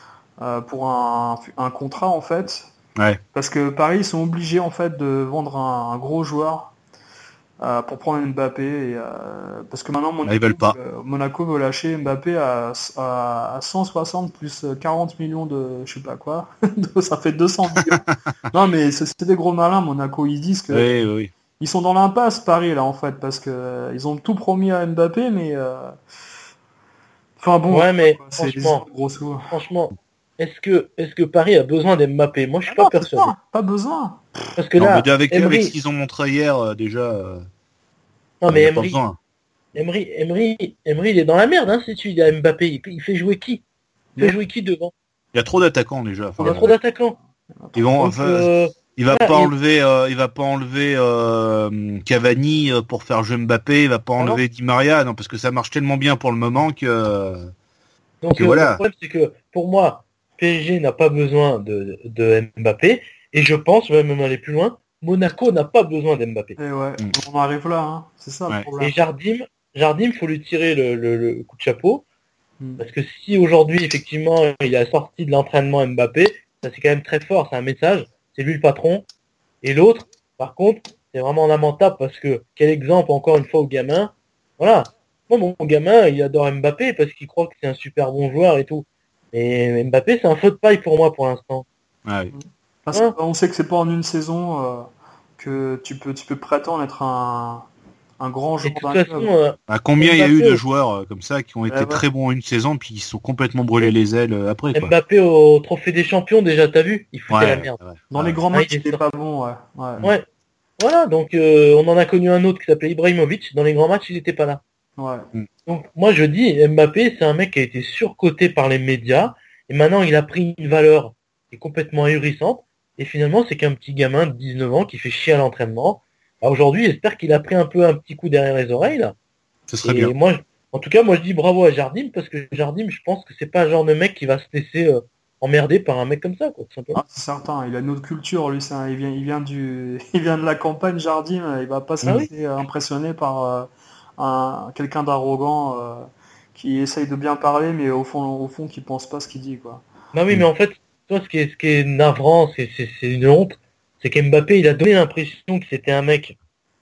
euh, pour un, un contrat en fait Ouais. parce que Paris ils sont obligés en fait de vendre un, un gros joueur euh, pour prendre Mbappé et, euh, parce que maintenant Monaco, veulent pas. Monaco veut lâcher Mbappé à, à, à 160 plus 40 millions de je sais pas quoi ça fait 200 millions non mais c'est des gros malins Monaco ils disent que Oui, oui, oui. Ils sont dans l'impasse Paris là en fait parce que euh, ils ont tout promis à Mbappé mais euh, enfin bon Ouais, mais franchement, gros franchement, est-ce que, est-ce que Paris a besoin d'Mbappé? Moi, je suis Non, pas persuadé. pas, pas besoin Parce que Non, là, mais avec, Emery- avec ce qu'ils ont montré hier, euh, déjà, euh, non mais Emery, besoin. Emery, Emery, Emery, il est dans la merde, hein, si tu il a Mbappé, il, il fait jouer qui? Il fait Ouais. jouer qui devant? Il y a trop d'attaquants déjà. Enfin, Il y a trop d'attaquants. ils vont, Donc, enfin, euh, il va voilà, pas il- enlever, euh, il va pas enlever euh, Cavani euh, pour faire jouer Mbappé. Il va pas Ah non. enlever Di Maria, non, parce que ça marche tellement bien pour le moment que. euh, Donc que euh, voilà. le problème c'est que pour moi, PSG n'a pas besoin de, de Mbappé et je pense, je vais même aller plus loin, Monaco n'a pas besoin d'Mbappé. et ouais Mm. on arrive là hein. c'est ça Ouais. le problème Et Jardim, Jardim, faut lui tirer le, le- le coup de chapeau Mm. parce que si aujourd'hui effectivement il a sorti de l'entraînement Mbappé, ça c'est quand même très fort, c'est un message, c'est lui le patron. Et l'autre, par contre, c'est vraiment lamentable parce que quel exemple encore une fois au gamin. Voilà, moi mon gamin il adore Mbappé parce qu'il croit que c'est un super bon joueur et tout. Mais Mbappé c'est un feu de paille pour moi pour l'instant. ouais. Parce Hein qu'on sait que c'est pas en une saison euh, que tu peux tu peux prétendre être un, un grand joueur toute d'un façon, club. euh, À combien il y a eu de joueurs euh, comme ça qui ont été Ouais, ouais. très bons une saison puis qui se sont complètement brûlés les ailes euh, après quoi. Mbappé au trophée des champions déjà t'as vu, il foutait Ouais, la merde. ouais. Dans les grands Ah, matchs, il est il était sorti. pas bon, ouais. ouais. Ouais. Voilà, donc euh, on en a connu un autre qui s'appelait Ibrahimovic. Dans les grands matchs, il n'était pas là. ouais. Donc moi je dis, Mbappé, c'est un mec qui a été surcoté par les médias. Et maintenant, il a pris une valeur qui est complètement ahurissante. Et finalement, c'est qu'un petit gamin de 19 ans qui fait chier à l'entraînement. Bah, Aujourd'hui, j'espère qu'il a pris un peu un petit coup derrière les oreilles. Là. Ce serait Et bien. moi, en tout cas, moi je dis bravo à Jardim parce que Jardim, je pense que c'est pas le genre de mec qui va se laisser euh, emmerder par un mec comme ça, quoi, tout simplement. Ah, c'est certain, il a une autre culture, lui, un- il vient, il vient du, il vient de la campagne Jardim, il va pas se Ah oui. laisser impressionner par euh, un, quelqu'un d'arrogant euh, qui essaye de bien parler, mais au fond, au fond, qui pense pas ce qu'il dit, quoi. Bah oui, mais en fait, toi, ce qui est, ce qui est navrant, c'est, c'est, c'est une honte, c'est qu'Mbappé, il a donné l'impression que c'était un mec